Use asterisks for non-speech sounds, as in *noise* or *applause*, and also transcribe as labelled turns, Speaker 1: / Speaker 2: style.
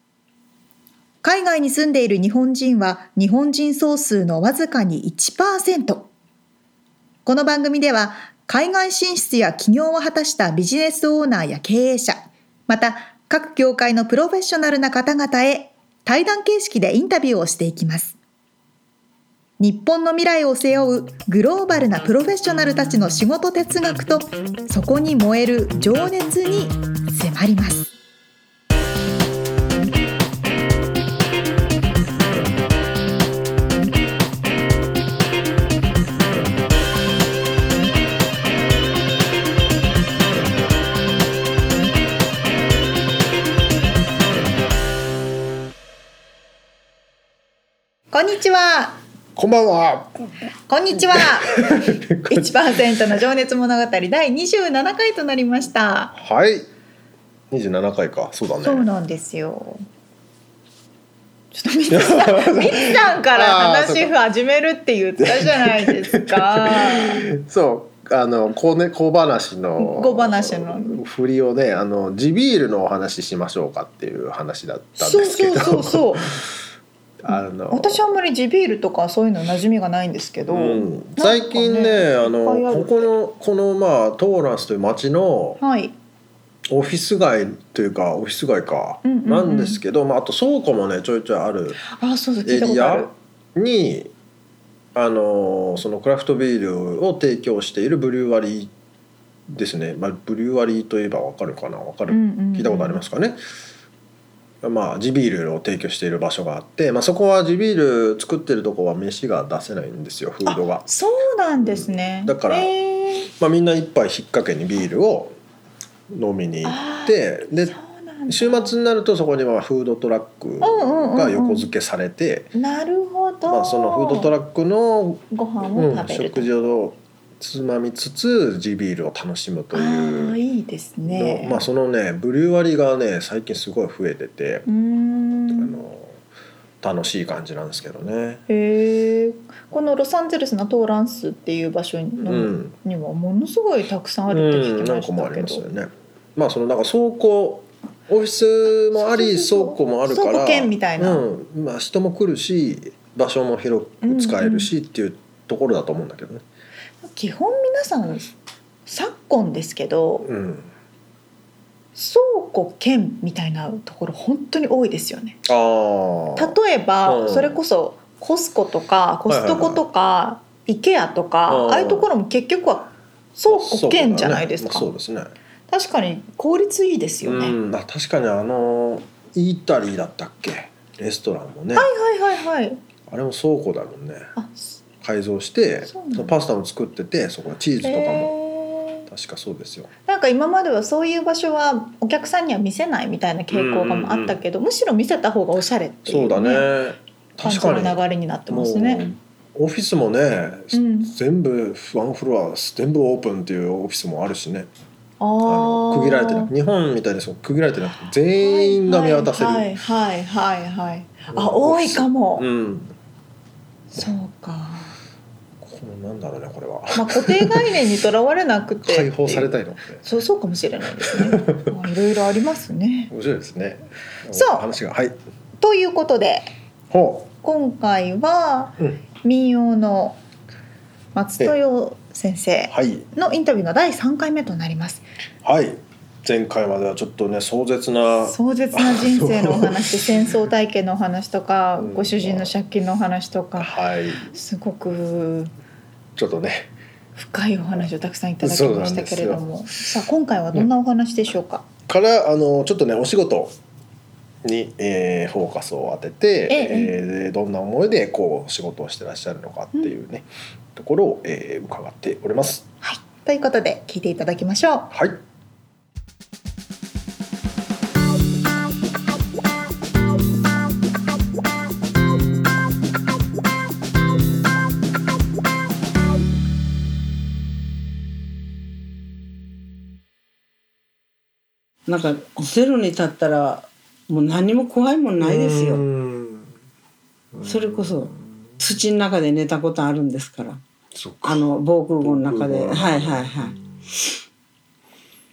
Speaker 1: 海外に住んでいる日本人は日本人総数のわずかに1%この番組では海外進出や起業を果たしたビジネスオーナーや経営者また各業界のプロフェッショナルな方々へ対談形式でインタビューをしていきます日本の未来を背負うグローバルなプロフェッショナルたちの仕事哲学とそこに燃える情熱に迫りますこんにちは
Speaker 2: こんばんは。
Speaker 1: こんにち
Speaker 2: *laughs*
Speaker 1: は。1%の情熱物語第27回となりました。
Speaker 2: はい。二十七回か。そうだね。
Speaker 1: そうなんですよ。ちょっとミツさ
Speaker 2: *laughs*
Speaker 1: ん、ミツさんから
Speaker 2: あーそう
Speaker 1: 話
Speaker 2: か
Speaker 1: 始めるって言ったじゃないですか。
Speaker 2: そうあの小ね小話の
Speaker 1: 小話の
Speaker 2: 振りをねあの地ビールのお話ししましょうかっていう話だったん
Speaker 1: そう
Speaker 2: ですけ
Speaker 1: そう
Speaker 2: ど。
Speaker 1: そうそう。
Speaker 2: *laughs* あの
Speaker 1: 私あんまり地ビールとかそういうの馴染みがないんですけど。
Speaker 2: うん、最近ね
Speaker 1: い
Speaker 2: あ
Speaker 1: っぱいあ
Speaker 2: の
Speaker 1: る
Speaker 2: ここのこのまあトーランスという町の
Speaker 1: はい。
Speaker 2: オフィス街というかオフィス街か、
Speaker 1: うんうんうん
Speaker 2: なんですけど、まあ、あと倉庫もねちょいちょいある
Speaker 1: あ、そうそう聞
Speaker 2: エ
Speaker 1: いたこ
Speaker 2: リ
Speaker 1: とある。
Speaker 2: ア。にあのそのクラフトビールを提供しているブリュワリーですね、まあ、ブリュワリーといえばわかるかなわかる、聞いたことありますすかね、まあ、地ビールを提供している場所があって、まあ、そこは地ビール作ってるとこは飯が出せないんですよフードが、
Speaker 1: そうなんですね。
Speaker 2: だから
Speaker 1: へー
Speaker 2: まあ、みんな一杯引っ掛けにビールを飲みに行ってで
Speaker 1: そうなんだ
Speaker 2: 週末になるとそこにはフードトラック
Speaker 1: うんうんうんう
Speaker 2: が
Speaker 1: ん
Speaker 2: 横付けされて、
Speaker 1: なるほど。
Speaker 2: まあ、そのフードトラックの
Speaker 1: ご飯
Speaker 2: う
Speaker 1: を
Speaker 2: ん、
Speaker 1: 食べると。
Speaker 2: 食事をつまみつつ地ビールを楽しむと
Speaker 1: あ
Speaker 2: い
Speaker 1: あ
Speaker 2: う
Speaker 1: いいですね。
Speaker 2: のまあ、そのねブリュワリがね最近すごい増えてて、
Speaker 1: うー
Speaker 2: あ
Speaker 1: ん。
Speaker 2: の楽しい感じなんですけどね。
Speaker 1: へえ。このロサンゼルスのトーランスっていう場所に,、
Speaker 2: うん、
Speaker 1: にはものすごいたくさん
Speaker 2: う
Speaker 1: あるって聞
Speaker 2: ん、
Speaker 1: き
Speaker 2: な
Speaker 1: ま
Speaker 2: んか
Speaker 1: し
Speaker 2: も
Speaker 1: た
Speaker 2: あり
Speaker 1: け
Speaker 2: ます
Speaker 1: ど。
Speaker 2: よね。まあそのなんか倉庫オフィスもあり
Speaker 1: そうそうそう
Speaker 2: 倉庫もあるから
Speaker 1: 倉庫兼みたいな
Speaker 2: うんまあ、人も来るし場所も広く使えるしっていうところだと思うんだけどね。
Speaker 1: 基本皆さん昨今ですけど
Speaker 2: うん、
Speaker 1: 倉庫兼みたいなところ本当に多いですよね。
Speaker 2: ああ
Speaker 1: 例えば、
Speaker 2: うん
Speaker 1: それこそコスコとかコストコとか、イケアとか、
Speaker 2: うん
Speaker 1: ああいうところも結局は倉庫兼じゃないですか。
Speaker 2: そうだねまあそうですね。
Speaker 1: 確かに効率いいですよね。
Speaker 2: うん、あ確かにあのイータリーだったっけレストランもね、
Speaker 1: はいはいはいはい。
Speaker 2: あれも倉庫だもんね
Speaker 1: あ、
Speaker 2: 改造して
Speaker 1: そうなんだ
Speaker 2: そのパスタも作っててそこはチーズとかも、
Speaker 1: へー
Speaker 2: 確かそうですよ
Speaker 1: なんか今まではそういう場所はお客さんには見せないみたいな傾向がもあったけど、むしろ見せた方がおしゃれってい
Speaker 2: そう
Speaker 1: う,、
Speaker 2: だね
Speaker 1: 感
Speaker 2: 確
Speaker 1: じ
Speaker 2: か
Speaker 1: の
Speaker 2: に
Speaker 1: 流れになってますね。
Speaker 2: うオフィスもね、
Speaker 1: うん
Speaker 2: 全部ワンフロア全部オープンっていうオフィスもあるしね
Speaker 1: あ
Speaker 2: あの
Speaker 1: ー
Speaker 2: 区切られてなく日本みたいにそう区切られてなくて全員が見渡せる、
Speaker 1: はいはいはいはいはい。あ、
Speaker 2: うん
Speaker 1: 多いかも。
Speaker 2: うん
Speaker 1: そうか。
Speaker 2: このなんだろうねこれは
Speaker 1: まあ固定概念にとらわれなくて。
Speaker 2: 解放され
Speaker 1: た。
Speaker 2: たいのこれ
Speaker 1: そうそうかもしれないです
Speaker 2: *laughs*
Speaker 1: ね。あいろいろありますね。
Speaker 2: 面白いですね
Speaker 1: そう
Speaker 2: 話がはい
Speaker 1: ということで
Speaker 2: ほ
Speaker 1: 今回は
Speaker 2: う、うん、
Speaker 1: 民謡の松豊先生
Speaker 2: はい
Speaker 1: のインタビューの第3回目となります
Speaker 2: はい前回まではちょっとね壮絶な
Speaker 1: 壮絶な人生のお話戦争体験のお話と
Speaker 2: *laughs*
Speaker 1: か
Speaker 2: うん
Speaker 1: ご主人の借金のお話とか
Speaker 2: はい
Speaker 1: すごく
Speaker 2: ちょっとね
Speaker 1: 深いお話をたくさんいただきましたけれど
Speaker 2: そう
Speaker 1: もさあ今回はどんなお話でしょうか、
Speaker 2: からあのちょっとねお仕事に、えーフォーカスを当てて、
Speaker 1: え
Speaker 2: えーどんな思いでこう仕事をしてらっしゃるのかっていうね、ところを、えー伺っております。
Speaker 1: はい、ということで聞いていただきましょう
Speaker 2: はい
Speaker 3: なんかゼロに立ったらもう何も怖いもんないですよ。それこそ土の中で寝たことあるんですからあの防空壕の中ではいはいはい。